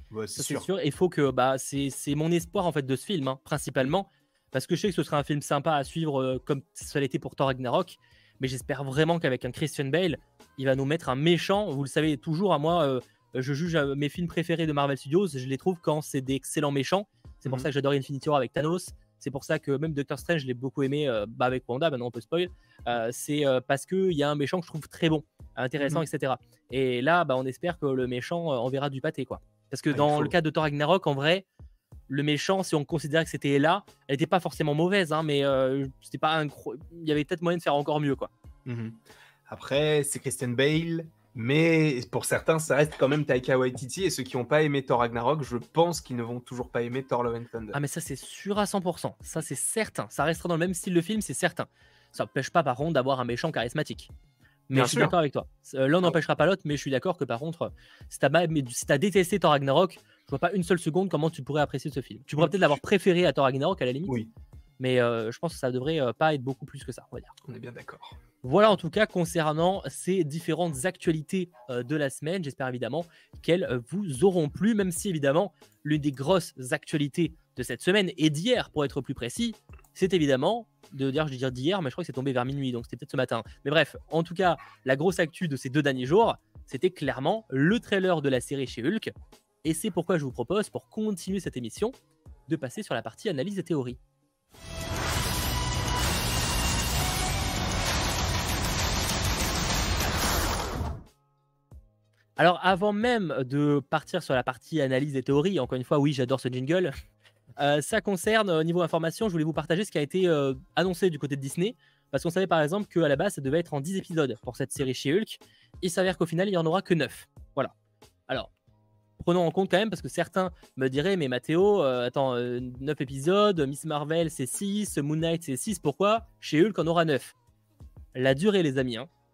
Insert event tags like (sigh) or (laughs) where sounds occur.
Ouais, c'est sûr. sûr. Et il faut que, bah, c'est mon espoir en fait de ce film, hein, principalement, parce que je sais que ce serait un film sympa à suivre, euh, comme ça l'était pour Thor Ragnarok. Mais j'espère vraiment qu'avec un Christian Bale, il va nous mettre un méchant. Vous le savez toujours, à moi, euh, je juge euh, mes films préférés de Marvel Studios, je les trouve quand c'est des excellents méchants. C'est pour Mhm. ça que j'adore Infinity War avec Thanos. C'est pour ça que même Doctor Strange, je l'ai beaucoup aimé euh, bah, avec Wanda, maintenant on peut spoil. Euh, c'est euh, parce qu'il y a un méchant que je trouve très bon, intéressant, Mhm. etc. Et là, bah, on espère que le méchant enverra du pâté, quoi. Parce que Ah, dans le cas de Thor Ragnarok, en vrai, le méchant, si on considérait que c'était Ella, elle n'était pas forcément mauvaise, hein, mais euh, c'était pas incro- il y avait peut-être moyen de faire encore mieux, quoi. Mhm. Après, c'est Christian Bale, mais pour certains, ça reste quand même Taika Waititi. Et ceux qui n'ont pas aimé Thor Ragnarok, je pense qu'ils ne vont toujours pas aimer Thor Love and Thunder. Ah mais ça c'est sûr à 100%, ça c'est certain, ça restera dans le même style de film, c'est certain. Ça n'empêche pas par contre d'avoir un méchant charismatique. Mais Bien je suis d'accord avec toi. Euh, L'un n'empêchera pas l'autre, mais je suis d'accord que par contre, si mais si t'as détesté Thor Ragnarok, je vois pas une seule seconde comment tu pourrais apprécier ce film. Tu pourrais Mm, peut-être l'avoir préféré à Thor Ragnarok à la limite, Oui, mais euh, je pense que ça devrait euh, pas être beaucoup plus que ça, on va dire. on est bien d'accord. Voilà en tout cas concernant ces différentes actualités euh, de la semaine. J'espère évidemment qu'elles vous auront plu, même si évidemment l'une des grosses actualités de cette semaine et d'hier pour être plus précis, c'est évidemment de dire, je dire d'hier, mais je crois que c'est tombé vers minuit, donc c'était peut-être ce matin. Mais bref, en tout cas, la grosse actu de ces deux derniers jours, c'était clairement le trailer de la série chez Hulk. Et c'est pourquoi je vous propose, pour continuer cette émission, de passer sur la partie analyse et théorie. Alors, avant même de partir sur la partie analyse et théorie, encore une fois, oui, j'adore ce jingle. (laughs) Euh, ça concerne, au niveau information, je voulais vous partager ce qui a été euh, annoncé du côté de Disney. Parce qu'on savait par exemple qu'à la base, ça devait être en 10 épisodes pour cette série chez Hulk. Il s'avère qu'au final, il n'y en aura que 9. Voilà. Alors, prenons en compte quand même, parce que certains me diraient, mais Mathéo, euh, attends, 9 épisodes, Miss Marvel c'est 6, Moon Knight c'est 6, pourquoi Chez Hulk, on aura 9. La durée, les amis, hein,